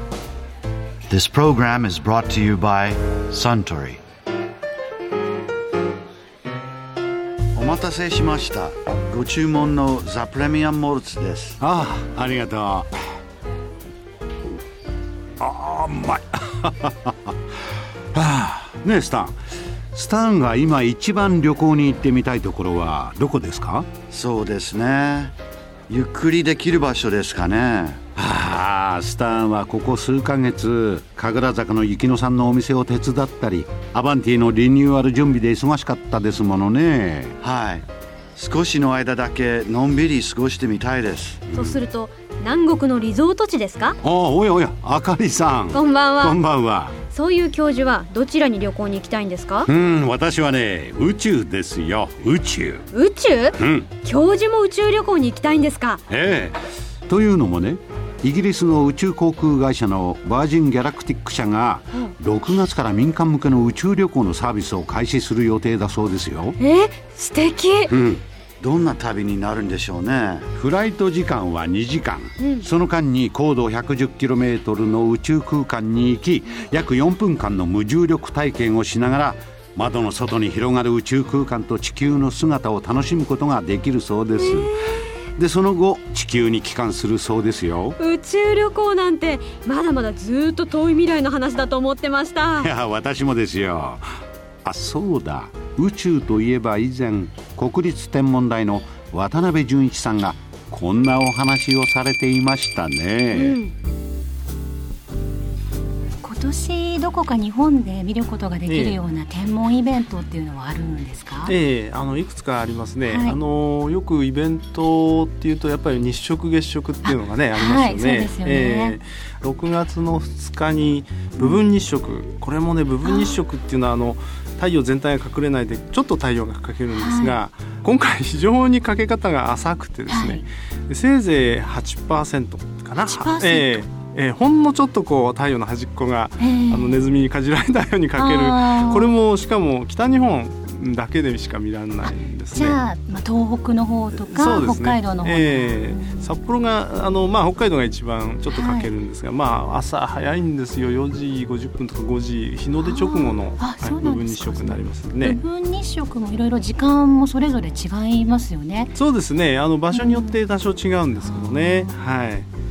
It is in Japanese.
This program is brought to you by Suntory. お待たせしました。ご注文のザ・プレミアム・モルツです。ああありがとうああうまいはあねえスタンスタンが今一番旅行に行ってみたいところはどこですかそうですね。ゆっくりできる場所ですかね。ああスタンはここ数ヶ月神楽坂の雪乃さんのお店を手伝ったりアバンティのリニューアル準備で忙しかったですものねはい。少しの間だけのんびり過ごしてみたいです。とすると南国のリゾート地ですか？ああおやおやあかりさんこんばんはこんばんはそういう教授はどちらに旅行に行きたいんですか？うん私はね宇宙ですよ。宇宙。宇宙？うん。教授も宇宙旅行に行きたいんですか？ええ。というのもねイギリスの宇宙航空会社のバージン・ギャラクティック社が6月から民間向けの宇宙旅行のサービスを開始する予定だそうですよ。え素敵。うん、どんな旅になるんでしょうね。フライト時間は2時間、うんその間に高度 110km の宇宙空間に行き約4分間の無重力体験をしながら窓の外に広がる宇宙空間と地球の姿を楽しむことができるそうです。でその後地球に帰還するそうですよ。宇宙旅行なんてまだまだずーっと遠い未来の話だと思ってましたいや私もですよあそうだ宇宙といえば以前国立天文台の渡辺淳一さんがこんなお話をされていましたね、うん。今年どこか日本で見ることができるような天文イベントっていうのはあるんですか、ええあのいくつかありますね、はい。あのよくイベントっていうとやっぱり日食月食っていうのがねありますよね,、はいそうですよね。ええ。6月の2日に部分日食。これもね部分日食っていうのはあの太陽全体が隠れないでちょっと太陽が欠けるんですが、今回非常に欠け方が浅くてですね、はい。でせいぜい8%かな。8%ええええほんのちょっとこう太陽の端っこがええ。あのネズミにかじられたようにかける。これもしかも北日本だけでしか見られないんですね。じゃあ、まあ、東北の方とか、ね。北海道の方、ええ。うん札幌があの、まあ、北海道が一番ちょっとかけるんですが、まあ、朝早いんですよ。4時50分とか5時日の出直後のはい部分日食になります部ね。分日食もいろいろ時間もそれぞれ違いますよね。そうですね。あの場所によって多少違うんですけどね、はい、